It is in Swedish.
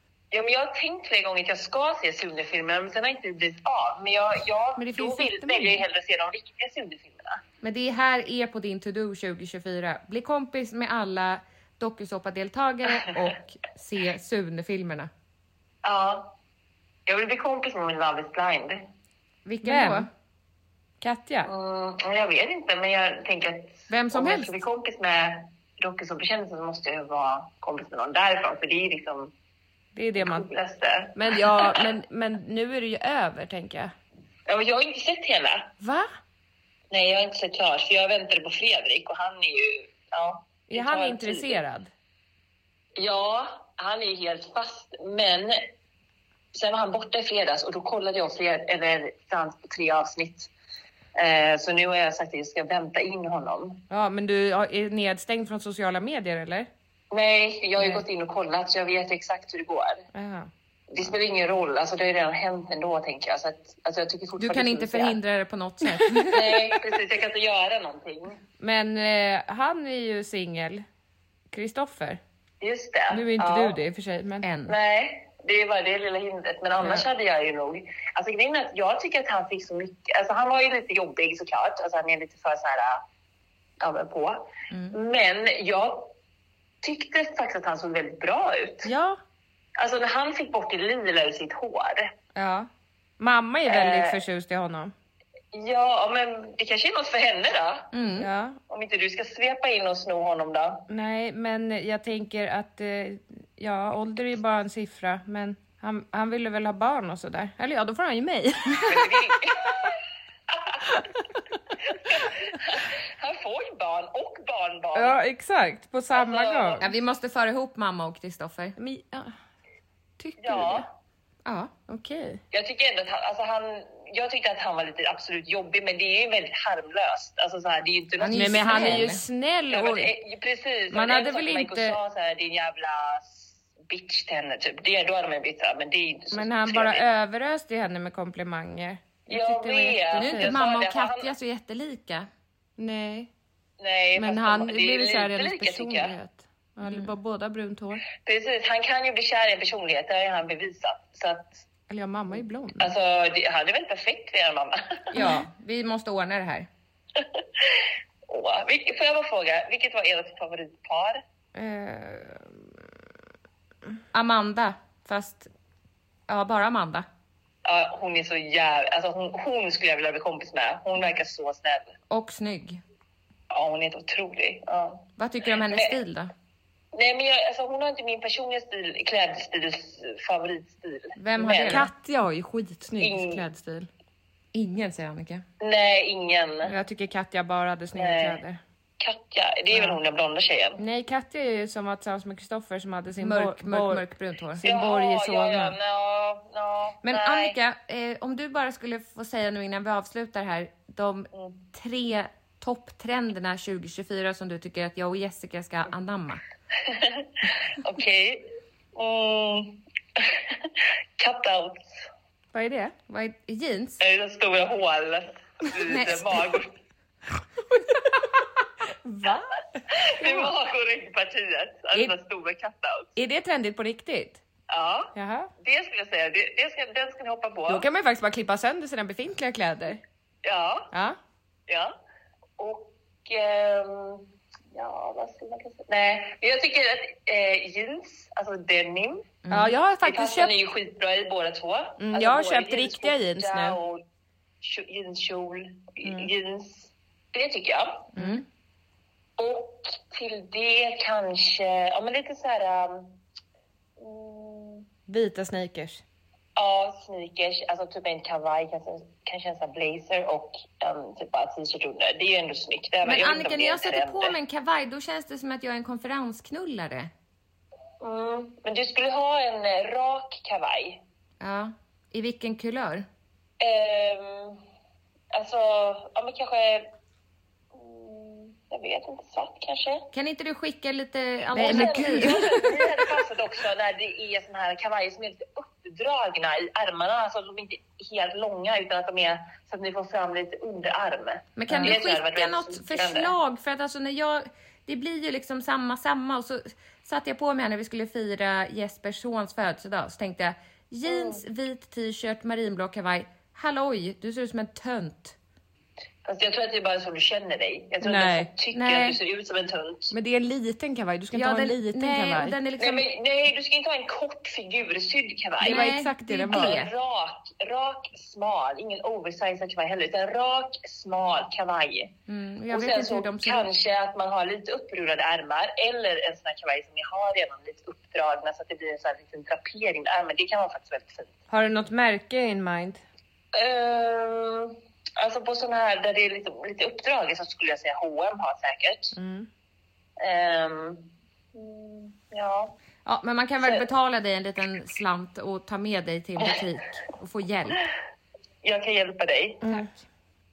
Ja, men jag har tänkt flera gånger att jag ska se Sune-filmer, men sen har jag inte blivit av. Men jag, jag Men det då finns vill, jättemånga. väljer jag hellre se de riktiga Sune-filmerna. Men det här är på din to-do 2024. Bli kompis med alla dokusåpadeltagare och se Sune-filmerna. Ja. Jag vill bli kompis med min Love is blind. Vilken Vem? då? Katja? Mm, men jag vet inte, men jag tänker att Vem som om jag helst. ska bli kompis med Dokusåpakändisen så måste jag ju vara kompis med någon därifrån, för det är liksom Det är det man... coolaste. Men, ja, men, men nu är det ju över, tänker jag. Ja, men jag har inte sett hela. Va? Nej, jag har inte sett klart, för jag väntade på Fredrik och han är ju... Ja, det Är tar han tid. intresserad? Ja, han är ju helt fast. Men sen var han borta i fredags och då kollade jag fred, eller, dans på tre avsnitt. Eh, så nu har jag sagt att jag ska vänta in honom. Ja, men du har- är nedstängd från sociala medier, eller? Nej, jag har ju Nej. gått in och kollat så jag vet exakt hur det går. Jaha. Det spelar ingen roll, alltså, det har ju redan hänt ändå tänker jag. Så att, alltså, jag tycker Du fortfarande kan det inte finns, ja. förhindra det på något sätt. Nej, precis. Jag kan inte göra någonting. Men eh, han är ju singel. Kristoffer. Just det. Nu är inte Ja. du det i och för sig, men... Än. Nej, det var det lilla hindret. Men annars hade jag ju nog... Alltså grejen är att jag tycker att han fick så mycket... Alltså han var ju lite jobbig såklart. Alltså han är lite för så här... Ja, men på. Men jag tyckte faktiskt att han såg väldigt bra ut. Ja. Alltså när han fick bort det lila ur sitt hår. ja. Mamma är väldigt Eh. förtjust i honom. Ja, men det kanske är något för henne då? Ja. Om inte du ska svepa in och sno honom då? Nej, men jag tänker att eh, ja, ålder är ju bara en siffra, men han, han ville väl ha barn och sådär. Eller ja, då får han ju mig. Men det vill- han får ju barn och barnbarn. ja, exakt. På samma Alltså- gång. Ja, vi måste föra ihop mamma och Kristoffer. Men, ja. Tycker ja. Ja. du det? Okej. Jag tycker ändå att han, alltså han, jag tyckte att han var lite absolut jobbig, men det är ju väldigt harmlöst. Alltså så här, det är ju inte Han är ju Nej, men han är ju snäll. snäll Ja, och... men, eh, precis. Man Det är hade en sak väl man gick och inte- sa så här, din jävla s- bitch till henne, typ. Det, då hade man ju blivit så här, men det är ju inte så Men han bara överöste ju henne med komplimanger. Jag det var vet. Nu är inte Jag sa mamma och det, han- Katja så jättelika. Nej, Nej, men fast han det är blev ju lite kär i hennes lika, tycker jag. personlighet. Han hade bara båda brunt hår. Precis, han kan ju bli kär i en personlighet, det har ju han bevisat. Så att, Eller ja, mamma är ju blond. alltså, det, han är väl perfekt för er mamma. Ja, vi måste ordna det här. Åh, vil- får jag bara fråga, vilket var ert favoritpar? Eh, Amanda, fast... Ja, bara Amanda. Ja, hon är så jävla... Alltså hon, hon skulle jag vilja bli kompis med. Hon verkar så snäll. Och snygg. Ja, hon är helt otrolig. Ja. Vad tycker du om hennes stil då? Nej, men jag, alltså, hon har inte min personliga stil, klädstils favoritstil. Vem har men, det? Katja har ju skitsnygg Mm. klädstil. Ingen, säger Annika. Nej, ingen. Jag tycker Katja bara hade snygga Nej. kläder. Katja, det är väl hon den blonda tjejen? Nej, Katja är ju som var tillsammans med Kristoffer som hade sin Mörk, bor- bor- mörk, mörkbrunt hår. sin borg i Solna. ja, ja, ja, ja, Men nej. Annika, eh, om du bara skulle få säga nu innan vi avslutar här, de Mm. tre topptrenderna 2024 som du tycker att jag och Jessica ska anamma. Okej. Mm. Cutouts. Vad är det? Vad är jeans? Det är det stora hålet Nej. i mag- Va? i mag och ryggpartiet. Alltså stora cutouts. Är det trendigt på riktigt? Ja. Jaha. Det skulle jag säga. Det, det ska, den ska ni hoppa på. Då kan man ju faktiskt bara klippa sönder sina befintliga kläder. Ja, Ja. ja. Och... ehm, ja, vad skulle man kunna säga? Nej, men jag tycker att eh, jeans, alltså denim, ja, jag har det faktiskt passar köpt... ni ju skitbra i båda två. Mm, alltså, jag har både köpt riktiga jeans skjorta nu. Mm. Och tjo- jeanskjol, jeans. Det tycker jag. Och till det kanske, ja men lite så här... ehm, um, mm, Vita sneakers. Ja, sneakers, alltså typ en kavaj, kanske, kanske en sån här blazer och um, typ bara t-shirt under. Det är ju ändå snyggt. Det här- Men vet inte om Annika, det när är jag en sätter på trend. mig en kavaj, då känns det som att jag är en konferensknullare. Mm, men du skulle ha en eh, rak kavaj. Ja. I vilken kulör? Ehm, alltså, ja men kanske... Mm, jag vet inte, svart kanske? Kan inte du skicka lite Mm. Och sen- alternativ? Det hade passat också när det är såna här kavajer som är lite uppdragna i ärmarna, alltså de är inte helt långa utan att de är så att ni får fram lite underarm. Men kan Det du tror jag hade varit skicka väldigt något smickrande. förslag? För att alltså när jag, det blir ju liksom samma, samma och så satte jag på mig här när vi skulle fira Jespers sons födelsedag så tänkte jag jeans, vit t-shirt, marinblå kavaj. Halloj, du ser ut som en tönt. Fast jag tror att det är bara så du känner dig. Jag tror Nej. inte att du tycker Nej. att du ser ut som en tunt. Men det är en liten kavaj, du ska inte ha en liten nej, kavaj. och den är Nej, liksom... men, nej, du ska inte ha en kort figursydd kavaj. Det var Nej, exakt det det är den var. det. Alltså, rak, rak, smal. Ingen oversized kavaj heller, utan rak, smal kavaj. Mm, jag och vet sen inte så hur de ser ut. kanske att man har lite upprulade ärmar eller en sån här kavaj som ni har redan lite uppdragna så att det blir en sån här liten drapering där. Men det kan vara faktiskt väldigt fint. Har du något märke in mind? Ehm, alltså på sådana här där det är lite, lite uppdraget så skulle jag säga H&M har säkert. Mm. Ehm, mm, ja. Ja, men man kan väl betala dig en liten slant och ta med dig till en butik och få hjälp. Jag kan hjälpa dig. Tack.